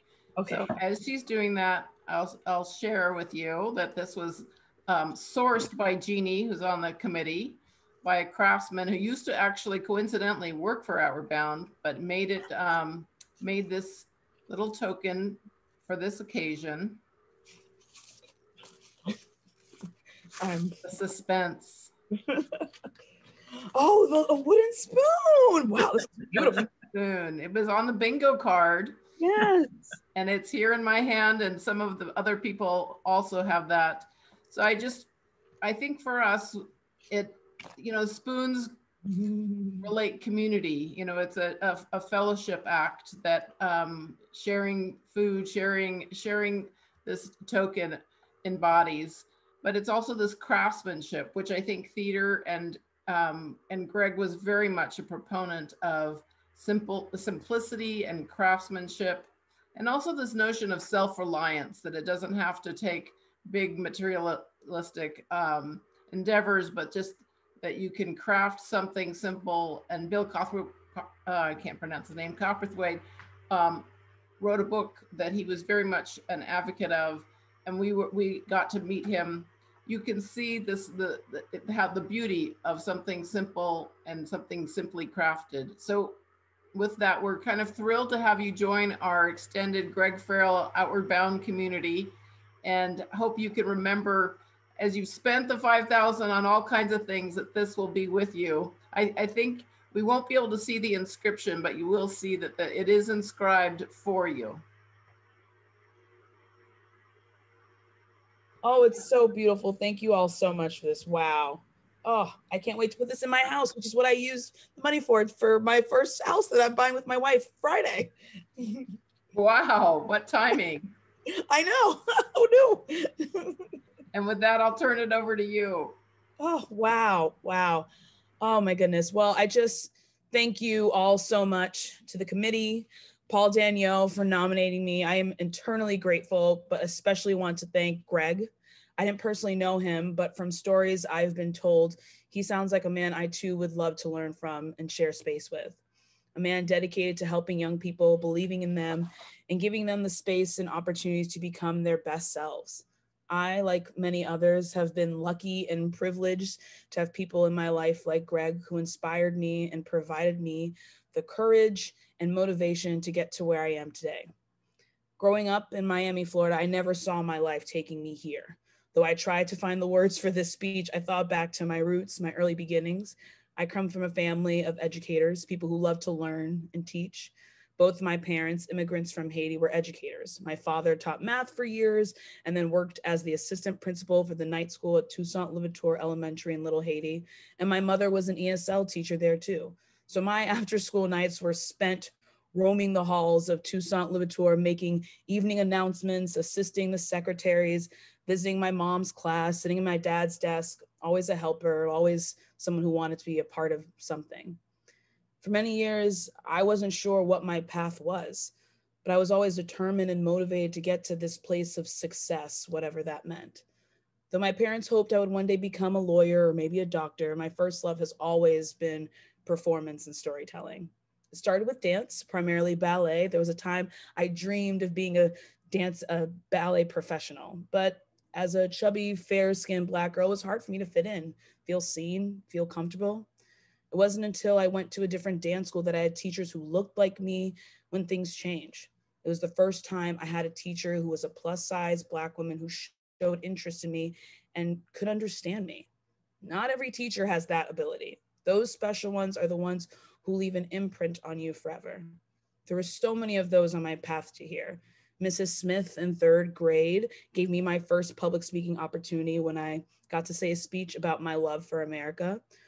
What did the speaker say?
okay. So as she's doing that, I'll, I'll share with you that this was um, sourced by Jeannie, who's on the committee, by a craftsman who used to actually coincidentally work for Outward Bound, but made it um, made this little token for this occasion. Um, the suspense. oh, the, a wooden spoon! Wow, this is beautiful. Spoon. It was on the bingo card. Yes. and it's here in my hand, and some of the other people also have that. So I just, I think for us, it, you know, spoons relate community. You know, it's a, a, a fellowship act that um, sharing food, sharing, sharing this token embodies. But it's also this craftsmanship, which I think theater and um, and Greg was very much a proponent of simple simplicity and craftsmanship, and also this notion of self-reliance that it doesn't have to take big materialistic um, endeavors, but just that you can craft something simple. And Bill Cothworth, uh, I can't pronounce the name, Coperthwaite, um, wrote a book that he was very much an advocate of, and we were we got to meet him. You can see this the, the the beauty of something simple and something simply crafted. So with that, we're kind of thrilled to have you join our extended Greg Farrell Outward Bound community and hope you can remember as you've spent the 5000 on all kinds of things that this will be with you. I, I think we won't be able to see the inscription, but you will see that the, it is inscribed for you. Oh, it's so beautiful. Thank you all so much for this. Wow. Oh, I can't wait to put this in my house, which is what I used the money for for my first house that I'm buying with my wife Friday. wow, what timing. I know. Oh, Who knew? and with that, I'll turn it over to you. Oh, wow. Wow. Oh, my goodness. Well, I just thank you all so much to the committee, Paul Danielle for nominating me. I am internally grateful, but especially want to thank Greg. I didn't personally know him, but from stories I've been told, he sounds like a man I too would love to learn from and share space with. A man dedicated to helping young people, believing in them, and giving them the space and opportunities to become their best selves. I, like many others, have been lucky and privileged to have people in my life like Greg who inspired me and provided me the courage and motivation to get to where I am today. Growing up in Miami, Florida, I never saw my life taking me here. Though I tried to find the words for this speech, I thought back to my roots, my early beginnings. I come from a family of educators, people who love to learn and teach. Both my parents, immigrants from Haiti, were educators. My father taught math for years and then worked as the assistant principal for the night school at Toussaint Louverture Elementary in Little Haiti. And my mother was an ESL teacher there too. So my after school nights were spent roaming the halls of Toussaint Louverture, making evening announcements, assisting the secretaries, visiting my mom's class, sitting in my dad's desk, always a helper, always someone who wanted to be a part of something. For many years, I wasn't sure what my path was, but I was always determined and motivated to get to this place of success, whatever that meant. Though my parents hoped I would one day become a lawyer or maybe a doctor, my first love has always been performance and storytelling. It started with dance, primarily ballet. There was a time I dreamed of being a dance, a ballet professional, but as a chubby, fair skinned black girl, it was hard for me to fit in, feel seen, feel comfortable. It wasn't until I went to a different dance school that I had teachers who looked like me when things changed. It was the first time I had a teacher who was a plus size Black woman who showed interest in me and could understand me. Not every teacher has that ability. Those special ones are the ones who leave an imprint on you forever. There were so many of those on my path to here. Mrs. Smith in third grade gave me my first public speaking opportunity when I got to say a speech about my love for America.